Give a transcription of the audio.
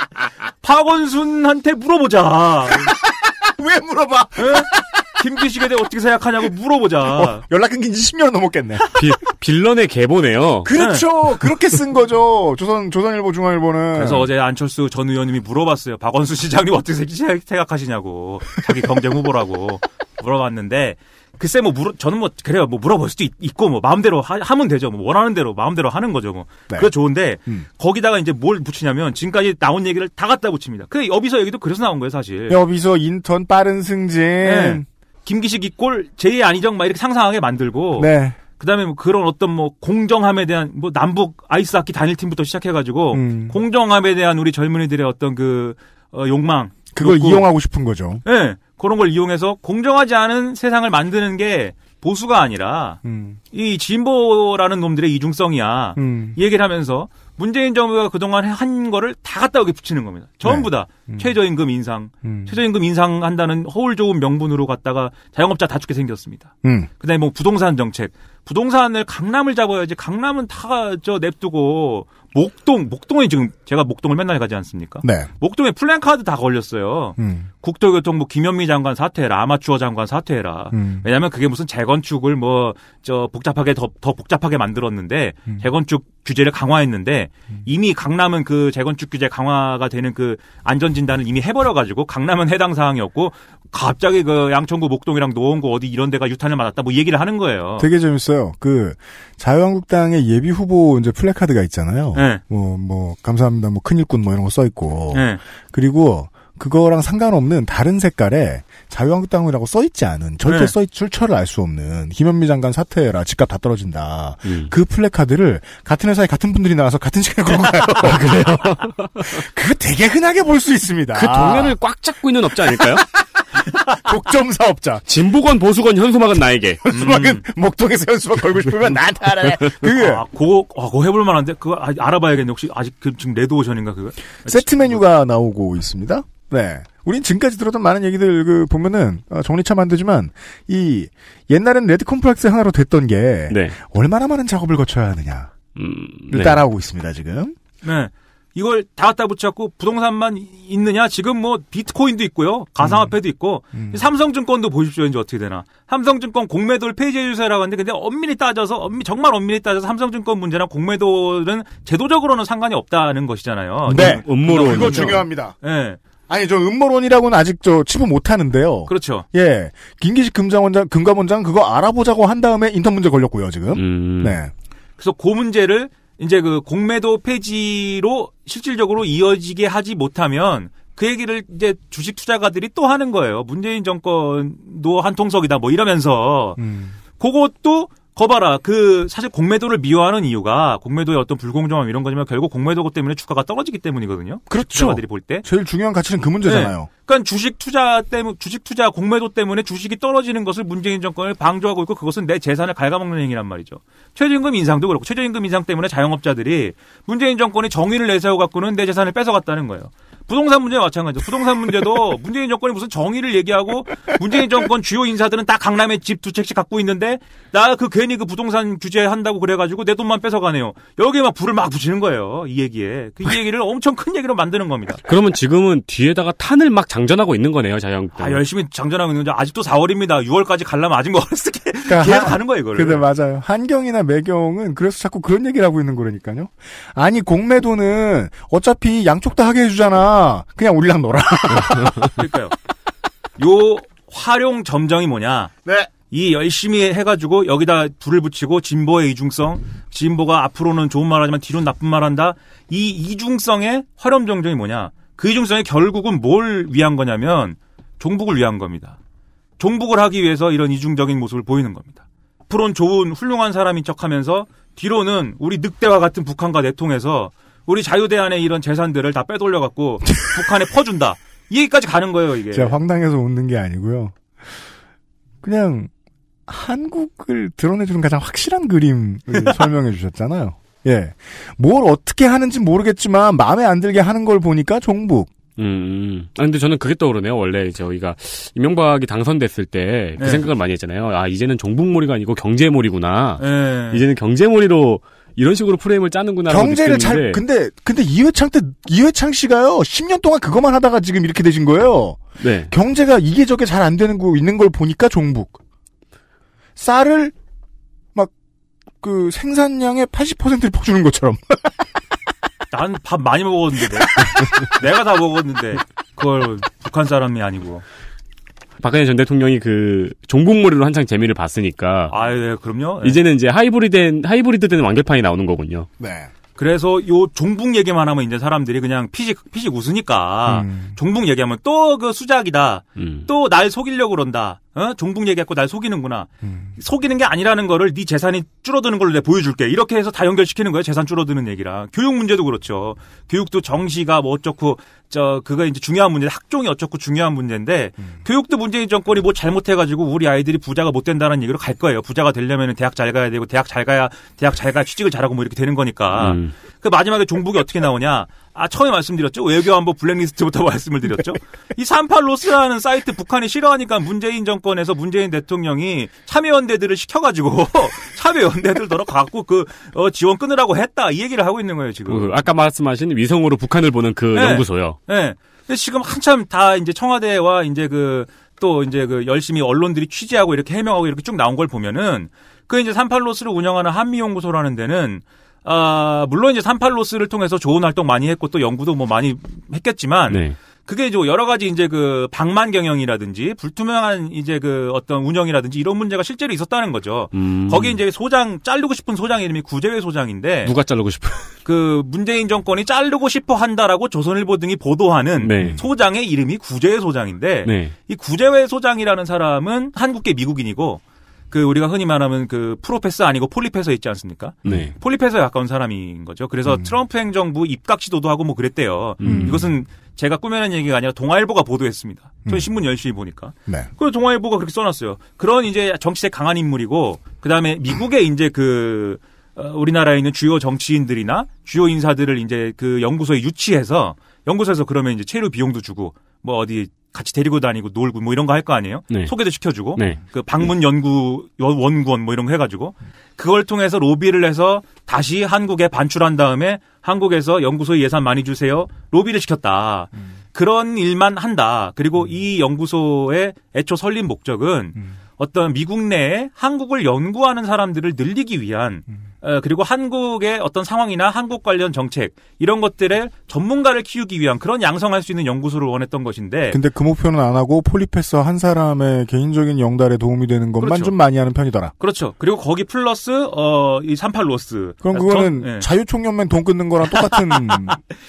박원순한테 물어보자. 왜 물어봐? 예? 김기식에 대해 어떻게 생각하냐고 물어보자. 어, 연락 끊긴 지 10년 넘었겠네. 비, 빌런의 계보네요. 그렇죠. 그렇게 쓴 거죠. 조선, 조선일보, 중앙일보는. 그래서 어제 안철수 전 의원님이 물어봤어요. 박원순 시장님 어떻게 생- 생각하시냐고. 자기 경쟁 후보라고 물어봤는데 글쎄 뭐 물어 저는 뭐 그래요. 뭐 물어볼 수도 있, 고뭐 마음대로 하, 면 되죠. 뭐 원하는 대로 마음대로 하는 거죠. 뭐. 네. 그거 좋은데 음. 거기다가 이제 뭘 붙이냐면 지금까지 나온 얘기를 다 갖다 붙입니다. 그 여비서 얘기도 그래서 나온 거예요, 사실. 여기서 인턴 빠른 승진. 네. 김기식 이꼴 제2 안희정 막 이렇게 상상하게 만들고 네. 그다음에 뭐 그런 어떤 뭐 공정함에 대한 뭐 남북 아이스하키 단일팀부터 시작해가지고 음. 공정함에 대한 우리 젊은이들의 어떤 그 어, 욕망 그걸 욕구, 이용하고 싶은 거죠. 예 그런 걸 이용해서 공정하지 않은 세상을 만드는 게 보수가 아니라 음. 이 진보라는 놈들의 이중성이야 음. 이 얘기를 하면서 문재인 정부가 그동안 한 거를 다 갖다 여기 붙이는 겁니다. 전부 다 음. 최저임금 인상, 음. 최저임금 인상한다는 허울 좋은 명분으로 갖다가 자영업자 다 죽게 생겼습니다. 음. 그다음에 뭐 부동산 정책, 부동산을 강남을 잡아야지 강남은 다 저 냅두고 목동 목동에 지금 제가 목동을 맨날 가지 않습니까? 네. 목동에 플랜카드 다 걸렸어요. 음. 국토교통부 김현미 장관 사퇴해라, 아마추어 장관 사퇴해라. 음. 왜냐하면 그게 무슨 재건축을 뭐 저 복잡하게 더, 더 복잡하게 만들었는데 음. 재건축 규제를 강화했는데 이미 강남은 그 재건축 규제 강화가 되는 그 안전 진단을 이미 해버려가지고 강남은 해당 사항이었고 갑자기 그 양천구 목동이랑 노원구 어디 이런 데가 유탄을 맞았다 뭐이 얘기를 하는 거예요. 되게 재밌어요. 그 자유한국당의 예비 후보 이제 플래카드가 있잖아요. 네. 뭐, 뭐, 감사합니다. 뭐, 큰일꾼 뭐 이런 거 써 있고. 네. 그리고 그거랑 상관없는 다른 색깔에 자유한국당이라고 써 있지 않은 절대 네. 써 있, 출처를 알 수 없는 김현미 장관 사퇴해라 집값 다 떨어진다. 음. 그 플래카드를 같은 회사에 같은 분들이 나와서 같은 시간에 걸고 가요. 그래요? 그거 되게 흔하게 볼 수 있습니다. 그 동네를 꽉 잡고 있는 업자 아닐까요? 독점 사업자. 진보건 보수건 현수막은 나에게. 현수막은 목동에서 현수막 걸고 싶으면 나한테 하래. 그게 아, 그거, 아, 그거 해볼 만한데? 그거 아- 알아봐야겠네. 혹시 아직 그, 지금 레드오션인가 그거? 세트 메뉴가 나오고 있습니다. 네. 우린 지금까지 들었던 많은 얘기들 그 보면은 어, 정리 참 안 되지만 이 옛날에는 레드 콤플렉스 하나로 됐던 게 네. 얼마나 많은 작업을 거쳐야 하느냐를 음, 네. 따라오고 있습니다 지금. 네. 이걸 다 갖다 붙였고 부동산만 있느냐? 지금 뭐 비트코인도 있고요. 가상화폐도 있고 삼성증권도 보십시오. 이제 어떻게 되나. 삼성증권 공매도를 폐지해 주세요라고 하는데 근데 엄밀히 따져서 엄밀히 정말 엄밀히 따져서 삼성증권 문제랑 공매도는 제도적으로는 상관이 없다는 것이잖아요. 네. 음모론. 그거 중요합니다. 네. 아니 저 음모론이라고는 아직 저 치부 못 하는데요. 그렇죠. 예. 김기식 금감원장 금감원장 그거 알아보자고 한 다음에 인턴 문제 걸렸고요 지금. 음. 네. 그래서 그 문제를 이제 그 공매도 폐지로 실질적으로 이어지게 하지 못하면 그 얘기를 이제 주식 투자가들이 또 하는 거예요. 문재인 정권도 한 통속이다 뭐 이러면서 음. 그것도 거봐라. 그 사실 공매도를 미워하는 이유가 공매도의 어떤 불공정함 이런 거지만 결국 공매도 때문에 주가가 떨어지기 때문이거든요. 그렇죠. 투자가들이 볼 때. 제일 중요한 가치는 그 문제잖아요. 네. 그러니까 주식 투자 때문에 주식 투자 공매도 때문에 주식이 떨어지는 것을 문재인 정권을 방조하고 있고 그것은 내 재산을 갉아먹는 행위란 말이죠. 최저임금 인상도 그렇고 최저임금 인상 때문에 자영업자들이 문재인 정권이 정의를 내세워 갖고는 내 재산을 뺏어갔다는 거예요. 부동산 문제와 마찬가지죠. 부동산 문제도 문재인 정권이 무슨 정의를 얘기하고 문재인 정권 주요 인사들은 다 강남에 집 두 채씩 갖고 있는데 나 그 괜히 그 부동산 규제한다고 그래가지고 내 돈만 뺏어가네요. 여기에 막 불을 막 붙이는 거예요. 이 얘기에. 그 이 얘기를 엄청 큰 얘기로 만드는 겁니다. 그러면 지금은 뒤에다가 탄을 막 장전하고 있는 거네요, 자유한국당. 아, 열심히 장전하고 있는데 아직도 4월입니다. 6월까지 갈라면 아직 멀었을 게 계속 가는 거예요, 이거를. 근데 맞아요. 한경이나 매경은 그래서 자꾸 그런 얘기를 하고 있는 거라니까요. 아니 공매도는 어차피 양쪽 다 하게 해주잖아. 그냥 우리랑 놀아. 그러니까요. 요 활용 점정이 뭐냐? 네. 이 열심히 해가지고 여기다 불을 붙이고 진보의 이중성, 진보가 앞으로는 좋은 말하지만 뒤로는 나쁜 말한다. 이 이중성의 활용 점정이 뭐냐? 그 이중성이 결국은 뭘 위한 거냐면 종북을 위한 겁니다. 종북을 하기 위해서 이런 이중적인 모습을 보이는 겁니다. 앞으로는 좋은 훌륭한 사람인 척하면서 뒤로는 우리 늑대와 같은 북한과 내통해서 우리 자유대안의 이런 재산들을 다 빼돌려갖고 북한에 퍼준다. 이 얘기까지 가는 거예요, 이게. 제가 황당해서 웃는 게 아니고요. 그냥 한국을 드러내주는 가장 확실한 그림을 설명해 주셨잖아요. 예. 뭘 어떻게 하는지 모르겠지만 마음에 안 들게 하는 걸 보니까 종북. 음, 음. 아, 근데 저는 그게 떠오르네요. 원래 저희가 이명박이 당선됐을 때그 네. 생각을 많이 했잖아요. 아, 이제는 종북몰이가 아니고 경제몰이구나. 네. 이제는 경제몰이로 이런 식으로 프레임을 짜는구나. 경제를 잘 근데 근데 이회창 때 이회창 씨가요 10년 동안 그것만 하다가 지금 이렇게 되신 거예요. 네. 경제가 이게 저게 잘 안 되는 거 있는 걸 보니까 종북. 쌀을 막 그 생산량의 80%를 퍼주는 것처럼. 난 밥 많이 먹었는데. 내가 다 먹었는데. 그걸 북한 사람이 아니고. 박근혜 전 대통령이 그 종북몰이로 한창 재미를 봤으니까 아, 예, 그럼요. 예. 이제는 이제 하이브리드된 하이브리드된 완결판이 나오는 거군요. 네. 그래서 요 종북 얘기만 하면 이제 사람들이 그냥 피식 피식 웃으니까 음. 종북 얘기하면 또 그 수작이다. 음. 또날 속이려고 그런다. 어? 종북 얘기했고 날 속이는구나. 음. 속이는 게 아니라는 거를 네 재산이 줄어드는 걸로 내가 보여줄게. 이렇게 해서 다 연결시키는 거예요. 재산 줄어드는 얘기랑. 교육 문제도 그렇죠. 교육도 정시가 뭐 어쩌고 저 그거 이제 중요한 문제. 학종이 어쩌고 중요한 문제인데 음. 교육도 문재인 정권이 뭐 잘못해가지고 우리 아이들이 부자가 못 된다는 얘기로 갈 거예요. 부자가 되려면 대학 잘 가야 되고 대학 잘 가야 대학 잘 가야 취직을 잘하고 뭐 이렇게 되는 거니까. 음. 그 마지막에 종북이 어떻게 나오냐? 아, 처음에 말씀드렸죠. 외교안보 블랙리스트부터 말씀을 드렸죠. 이 삼팔로스라는 사이트 북한이 싫어하니까 문재인 정권에서 문재인 대통령이 참여연대들을 시켜가지고 참여연대들 들어 갖고 그 어, 지원 끊으라고 했다 이 얘기를 하고 있는 거예요 지금. 그 아까 말씀하신 위성으로 북한을 보는 그 네. 연구소요. 네. 근데 지금 한참 다 이제 청와대와 이제 그 또 이제 그 열심히 언론들이 취재하고 이렇게 해명하고 이렇게 쭉 나온 걸 보면은 그 이제 삼팔로스를 운영하는 한미연구소라는 데는 아 물론 이제 삼팔로스를 통해서 좋은 활동 많이 했고 또 연구도 뭐 많이 했겠지만 네. 그게 이제 여러 가지 이제 그 방만 경영이라든지 불투명한 이제 그 어떤 운영이라든지 이런 문제가 실제로 있었다는 거죠. 음. 거기 이제 소장 자르고 싶은 소장 이름이 구재회 소장인데 누가 자르고 싶어? 그 문재인 정권이 자르고 싶어 한다라고 조선일보 등이 보도하는 네. 소장의 이름이 구재회 소장인데 네. 이 구재회 소장이라는 사람은 한국계 미국인이고 그 우리가 흔히 말하면 그 프로페서 아니고 폴리페서 있지 않습니까? 네. 폴리페서에 가까운 사람인 거죠. 그래서 음. 트럼프 행정부 입각 시도도 하고 뭐 그랬대요. 음. 이것은 제가 꾸며낸 얘기가 아니라 동아일보가 보도했습니다. 저희 음. 신문 열심히 보니까. 네. 그 동아일보가 그렇게 써놨어요. 그런 이제 정치적 강한 인물이고 그다음에 미국의 이제 그 어, 우리나라에 있는 주요 정치인들이나 주요 인사들을 이제 그 연구소에 유치해서 연구소에서 그러면 이제 체류 비용도 주고 뭐 어디 같이 데리고 다니고 놀고 뭐 이런 거 할 거 아니에요? 네. 소개도 시켜주고. 네. 그 방문 연구 연- 원구원 뭐 이런 거 해가지고. 그걸 통해서 로비를 해서 다시 한국에 반출한 다음에 한국에서 연구소에 예산 많이 주세요. 로비를 시켰다. 그런 일만 한다. 그리고 이 연구소의 애초 설립 목적은 어떤 미국 내에 한국을 연구하는 사람들을 늘리기 위한 어, 그리고 한국의 어떤 상황이나 한국 관련 정책 이런 것들의 전문가를 키우기 위한 그런 양성할 수 있는 연구소를 원했던 것인데 근데 그 목표는 안 하고 폴리패서 한 사람의 개인적인 영달에 도움이 되는 것만 그렇죠. 좀 많이 하는 편이더라. 그렇죠. 그리고 거기 플러스 어이 삼팔로스. 그럼 전- 그거는 예. 자유총연맹 돈 끊는 거랑 똑같은